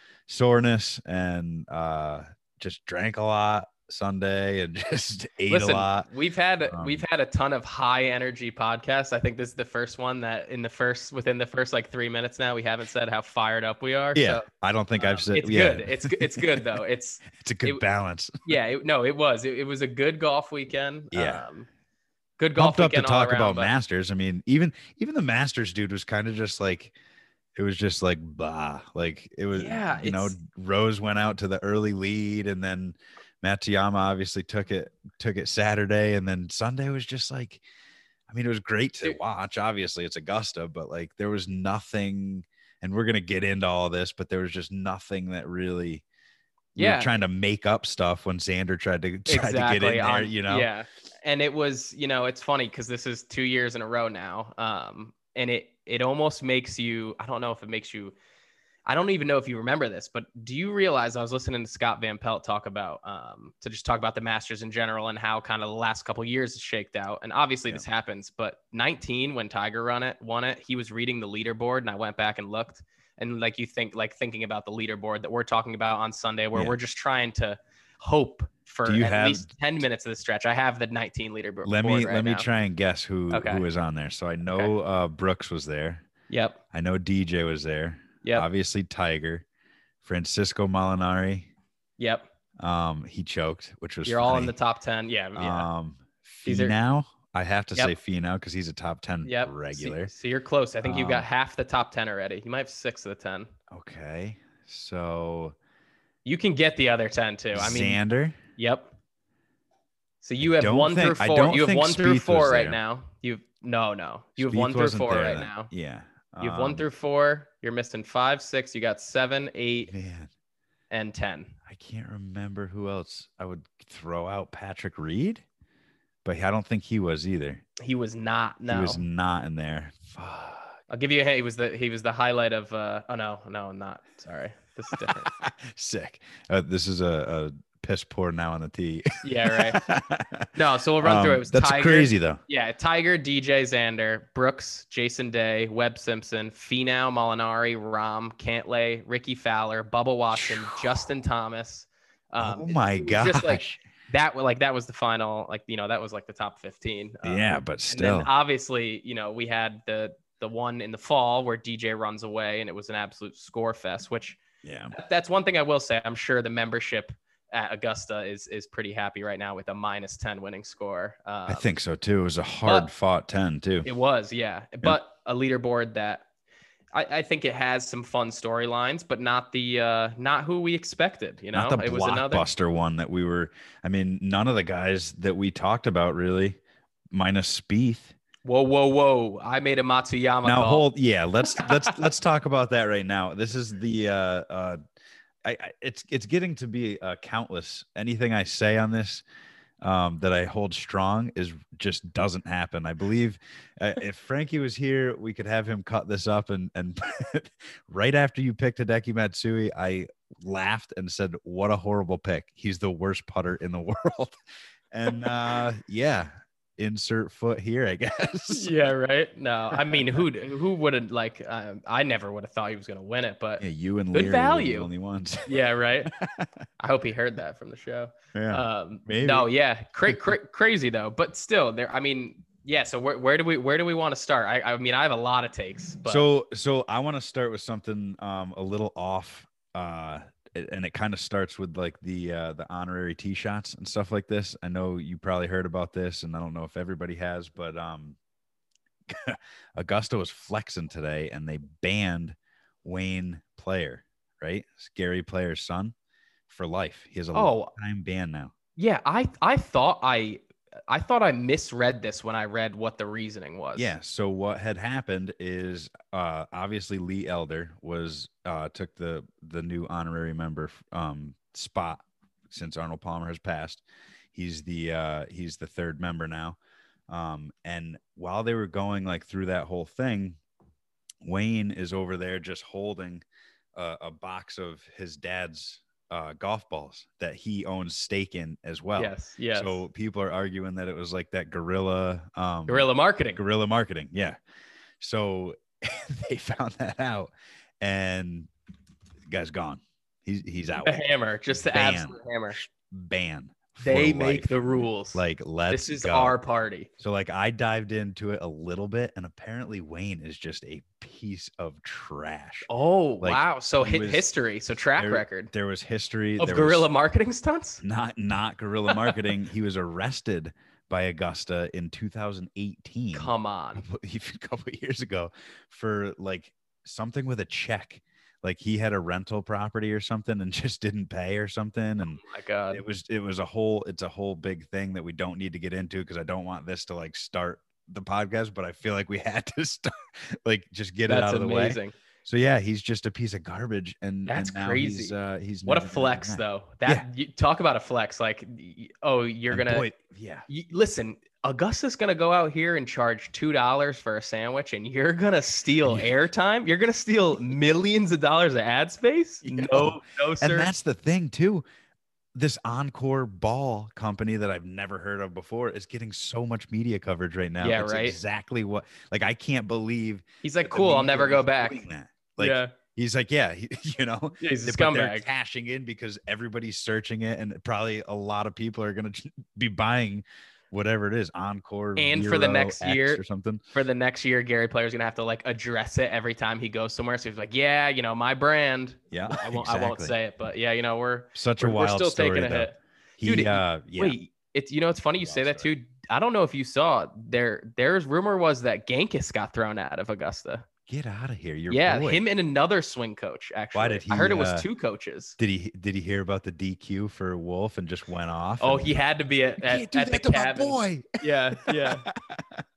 soreness and uh, just drank a lot sunday and just ate Listen, a lot we've had we've Um, had a ton of high energy podcasts. I think this is the first one that in the first within the first like three minutes now we haven't said how fired up we are. yeah so, i don't think um, i've said it's yeah good. It's g- it's good though. It's it's a good it- balance yeah. It, no, it was it, it was a good golf weekend. Yeah. Um, good golf Golfed up to weekend all talk around, about but- masters. I mean, even even the masters dude was kind of just like it was just like bah. Like it was Yeah, you know, it's- Rose went out to the early lead and then Matsuyama obviously took it took it Saturday and then Sunday was just like I mean, it was great to Dude. watch. Obviously, it's Augusta, but like there was nothing and we're gonna get into all this, but there was just nothing that really we were Yeah. trying to make up stuff when Xander tried to tried to get in there, on- you know. Um, Yeah. And it was, you know, it's funny because this is two years in a row now. Um, and it it almost makes you I don't know if it makes you I don't even know if you remember this, but do you realize I was listening to Scott Van Pelt talk about um to just talk about the Masters in general and how kind of the last couple years has shaked out. And obviously Yeah. this happens, but 19 when Tiger run it won it, he was reading the leaderboard and I went back and looked and like you think like thinking about the leaderboard that we're talking about on Sunday where Yeah. we're just trying to hope for Do you at have- least 10 minutes of the stretch. I have the 19 leader board. let me right let me now. try and guess who Okay. who was on there. So I know uh, Brooks was there. Yep. I know DJ was there. Yep. Obviously Tiger, Francisco Molinari. Yep. Um, he choked, which was You're all in the funny. top 10. Yeah. yeah. Um, These are- Finau. I have to Yep. say Finau because he's a top ten yep. So- regular. So, you're close. I think you've Um, got half the top 10 already. You might have six of the 10. Okay, so You can get the other 10 too. I mean, Xander. yep. So you have don't one think- through I four. don't You have think one through Spieth four was right there. now. You've no, no. You have Spieth one through wasn't four there right then. now. Yeah, You have one Um, through four. You're missing five, six. You got seven, eight, Man, and 10. I can't remember who else. I would throw out Patrick Reed, but I don't think he was either. He was not. No. He was not in there. Fuck. I'll give you a hint. He was the he was the highlight of. Uh, oh no, no, I'm not sorry. This is different. Sick. Uh, this is a, a piss poor now on the tee. yeah, right. No, so we'll run through it. Um, It was that's Tiger, crazy though. Yeah, Tiger, DJ Xander, Brooks, Jason Day, Webb Simpson, Finau, Molinari, Rom, Cantlay, Ricky Fowler, Bubba Watson, Justin Thomas. Um, oh my it was gosh. just, like, that wa- like that was the final. Like you know that was like the top fifteen. Um, yeah, but And then still. obviously you know we had the the one in the fall where DJ runs away and it was an absolute score fest. Which yeah. that's one thing I will say. I'm sure the membership at Augusta is is pretty happy right now with a minus ten winning score. Um, I think so too. It was a hard fought 10 too. it was, yeah. But a leaderboard that I, I think it has some fun storylines, but not the uh not who we expected. You know, Not the it was another blockbuster one that we were. I mean, none of the guys that we talked about really, minus Spieth. whoa, whoa, whoa. I made a Matsuyama. now call. hold, yeah. Let's let's let's talk about that right now. This is the uh, uh, I, I it's it's getting to be uh, countless. Anything I say on this um, that I hold strong is just doesn't happen. I believe uh, if Frankie was here, we could have him cut this up and and right after you picked Hideki Matsui, I laughed and said, "What a horrible pick! He's the worst putter in the world." And uh, yeah, insert foot here, I guess. Yeah, right. No, I mean, who who would have like? Um, I never would have thought he was gonna win it, but Yeah, yeah, you and Good Leary were value. the only ones. right. I hope he heard that from the show. Yeah. um, maybe. no, yeah, cra- cra- crazy though, but still, there. I mean, yeah. So where, where do we where do we want to start? I, I mean, I have a lot of takes, but so so I want to start with something um a little off uh a- and it kind of starts with like the uh the honorary tee shots and stuff like this. I know you probably heard about this and I don't know if everybody has but um Augusta was flexing today and they banned Wayne Player, right? Scary Player's son for life. He has a oh lifetime ban now. yeah, I I thought I I thought I misread this when I read what the reasoning was. Yeah. So what had happened is uh, obviously Lee Elder was uh, took the the new honorary member um, spot since Arnold Palmer has passed. He's the uh, he's the third member now. Um, and while they were going like through that whole thing, Wayne is over there just holding a, a box of his dad's uh, golf balls that he owns stake in as well. Yes. Yes. So people are arguing that it was like that gorilla um, Guerrilla marketing. guerrilla marketing yeah so they found that out and the guy's gone he's he's out The hammer, just the Bam. absolute hammer. ban for They make life. the rules. like let's this is go. our party. so like i dived into it a little bit and apparently wayne is just a piece of trash Oh Like, wow! So he hit was- history, so track there- record there was history of there guerrilla was marketing stunts. not not guerrilla marketing he was arrested by augusta in 2018 Come on! oh couple- even a couple years ago for like something with a check. Like he had a rental property or something and just didn't pay or something. And Oh my God! it was it was a whole it's a whole big thing that we don't need to get into because I don't want this to like start the podcast, but I feel like we had to start like just get it That's out of the way. amazing. So yeah, he's just a piece of garbage and That's and now He's, crazy. uh, he's What a never gonna flex, come back. though. That you, talk about a flex. Like, y- oh, you're And gonna boy, yeah. y- listen. Augusta's gonna go out here and charge two dollars for a sandwich, and you're gonna steal Yeah. airtime. You're gonna steal millions of dollars of ad space. Yeah. No, no, And sir. that's the thing too. This Encore Ball company that I've never heard of before is getting so much media coverage right now. Yeah, It's right. Exactly what like I can't believe. He's that like, the cool. I'll media never go is back. doing that. Like yeah, he's like, yeah, he- you know, Yeah, he's a but they're scumbag. cashing in because everybody's searching it, and probably a lot of people are going to be buying whatever it is, Encore And for the Vero next X year- or something. for the next year, Gary Player's gonna have to like address it every time he goes somewhere. So he's like, yeah, you know, my brand. Yeah, I won't. I won't exactly. say it, but yeah, you know, we're Such a we're, we're wild still story, taking a though. hit. He, Dude, uh, yeah, Wait, it's you know, it's funny you Wild say that story. too. I don't know if you saw there. There's rumor was that Gankis got thrown out of Augusta. get out of here. Your yeah, boy. him and another swing coach. Actually, did I heard he, it was uh, two coaches. Did he did he hear about the DQ for Wolf and just went off? Oh, and- he had to be at, You at, can't do at the that to my cabin. boy. Yeah, yeah.